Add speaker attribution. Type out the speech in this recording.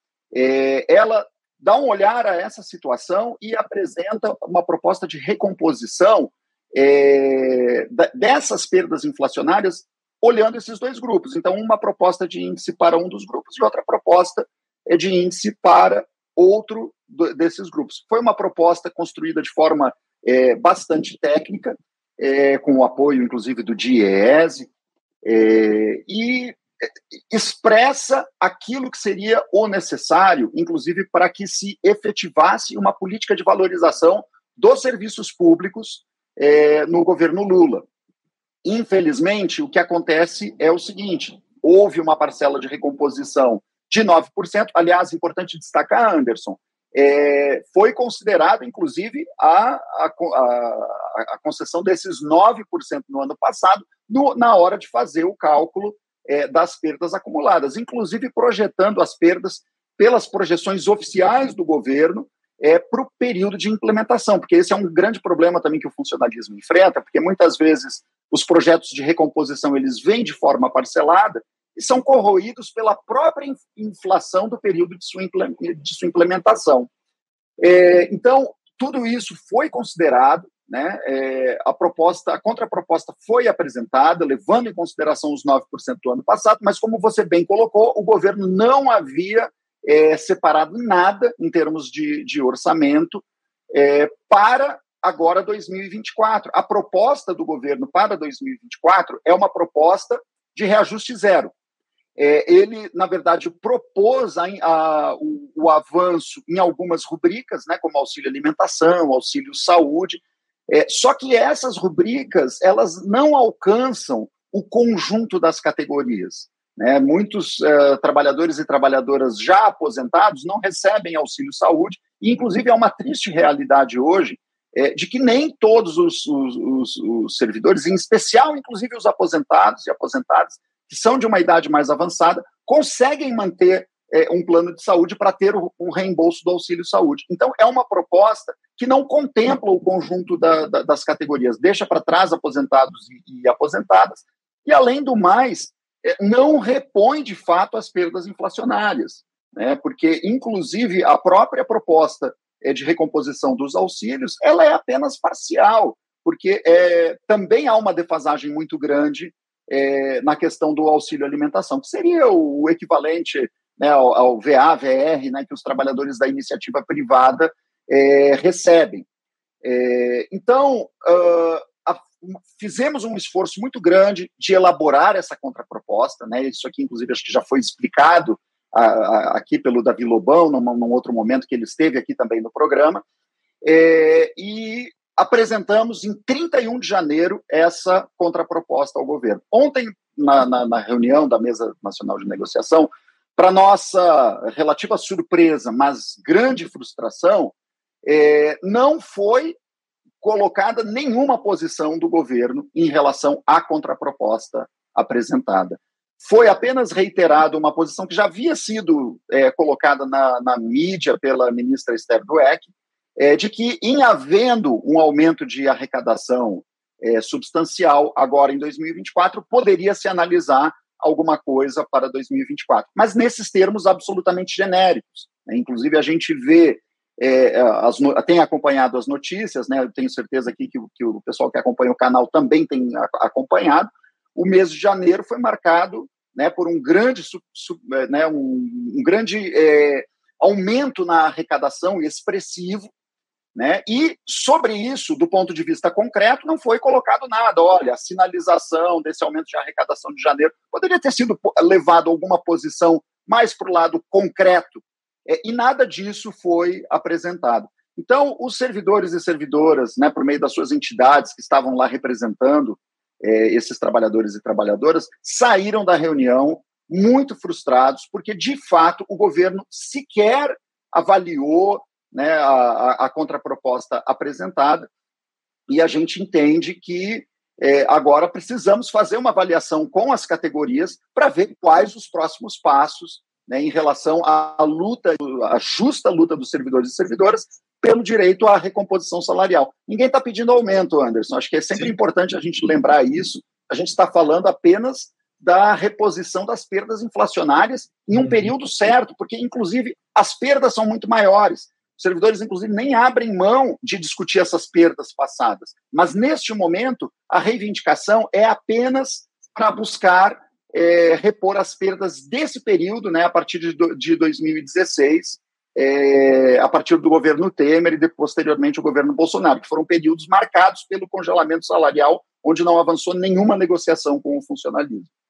Speaker 1: é, ela dá um olhar a essa situação e apresenta uma proposta de recomposição é, dessas perdas inflacionárias olhando esses dois grupos. Então, uma proposta de índice para um dos grupos e outra proposta é de índice para outro desses grupos. Foi uma proposta construída de forma é, bastante técnica, é, com o apoio, inclusive, do DIEESE, é, e é, expressa aquilo que seria o necessário, inclusive, para que se efetivasse uma política de valorização dos serviços públicos é, no governo Lula. Infelizmente, o que acontece é o seguinte: houve uma parcela de recomposição de 9%. Aliás, importante destacar, Anderson, é, foi considerada, inclusive, a, a, a, a, concessão desses 9% no ano passado, no, na hora de fazer o cálculo é, das perdas acumuladas, inclusive projetando as perdas pelas projeções oficiais do governo é, para o período de implementação, porque esse é um grande problema também que o funcionalismo enfrenta, porque muitas vezes os projetos de recomposição eles vêm de forma parcelada e são corroídos pela própria inflação do período de sua, implementação. É, então, tudo isso foi considerado, né, é, a proposta, a contraproposta foi apresentada, levando em consideração os 9% do ano passado, mas como você bem colocou, o governo não havia é, separado nada em termos de, de orçamento é, para agora 2024. A proposta do governo para 2024 é uma proposta de reajuste zero. É, ele, na verdade, propôs a, a, o, o, avanço em algumas rubricas, né, como auxílio alimentação, auxílio saúde, é, só que essas rubricas elas não alcançam o conjunto das categorias. Né? Muitos uh, trabalhadores e trabalhadoras já aposentados não recebem auxílio saúde, e inclusive é uma triste realidade hoje é, de que nem todos os, os, os, os, servidores, em especial, inclusive os aposentados e aposentadas, que são de uma idade mais avançada, conseguem manter é, um plano de saúde para ter o, o, reembolso do auxílio saúde. Então, é uma proposta que não contempla o conjunto da, da, das categorias, deixa para trás aposentados e, e, aposentadas, e, além do mais, não repõe de fato as perdas inflacionárias, né? porque, inclusive, a própria proposta é, de recomposição dos auxílios ela é apenas parcial, porque é, também há uma defasagem muito grande é, na questão do auxílio alimentação, que seria o, equivalente né, ao, ao VA, VR, né, que os trabalhadores da iniciativa privada é, recebem. É, então, uh, fizemos um esforço muito grande de elaborar essa contraproposta, né, isso aqui, inclusive, acho que já foi explicado a, a, aqui pelo Davi Lobão, num, num, outro momento que ele esteve aqui também no programa, é, e apresentamos em 31 de janeiro essa contraproposta ao governo. Ontem, na, na, na reunião da Mesa Nacional de Negociação, para nossa relativa surpresa, mas grande frustração, é, não foi colocada nenhuma posição do governo em relação à contraproposta apresentada. Foi apenas reiterada uma posição que já havia sido é, colocada na, na, mídia pela ministra Esther Dweck, é, de que, em havendo um aumento de arrecadação é, substancial agora em 2024, poderia se analisar alguma coisa para 2024, mas nesses termos absolutamente genéricos. Né? Inclusive, a gente vê, é, as, tem acompanhado as notícias, né? eu tenho certeza aqui que, que o pessoal que acompanha o canal também tem acompanhado. O mês de janeiro foi marcado né, por um grande, né, um, um grande é, aumento na arrecadação expressivo né? E sobre isso, do ponto de vista concreto, não foi colocado nada. Olha, a sinalização desse aumento de arrecadação de janeiro poderia ter sido levado a alguma posição mais para o lado concreto, é, e nada disso foi apresentado. Então, os servidores e servidoras, né, por meio das suas entidades que estavam lá representando é, esses trabalhadores e trabalhadoras, saíram da reunião muito frustrados, porque, de fato, o governo sequer avaliou né, a, a contraproposta apresentada, e a gente entende que é, agora precisamos fazer uma avaliação com as categorias para ver quais os próximos passos né, em relação à luta, à justa luta dos servidores e servidoras pelo direito à recomposição salarial. Ninguém está pedindo aumento, Anderson. Acho que é sempre Sim. importante a gente lembrar isso. A gente está falando apenas da reposição das perdas inflacionárias em um uhum. período certo, porque, inclusive, as perdas são muito maiores. Os servidores, inclusive, nem abrem mão de discutir essas perdas passadas. Mas, neste momento, a reivindicação é apenas para buscar é, repor as perdas desse período, né, a partir de, de 2016, é, a partir do governo Temer e de, posteriormente o governo Bolsonaro, que foram períodos marcados pelo congelamento salarial, onde não avançou nenhuma negociação com o funcionalismo.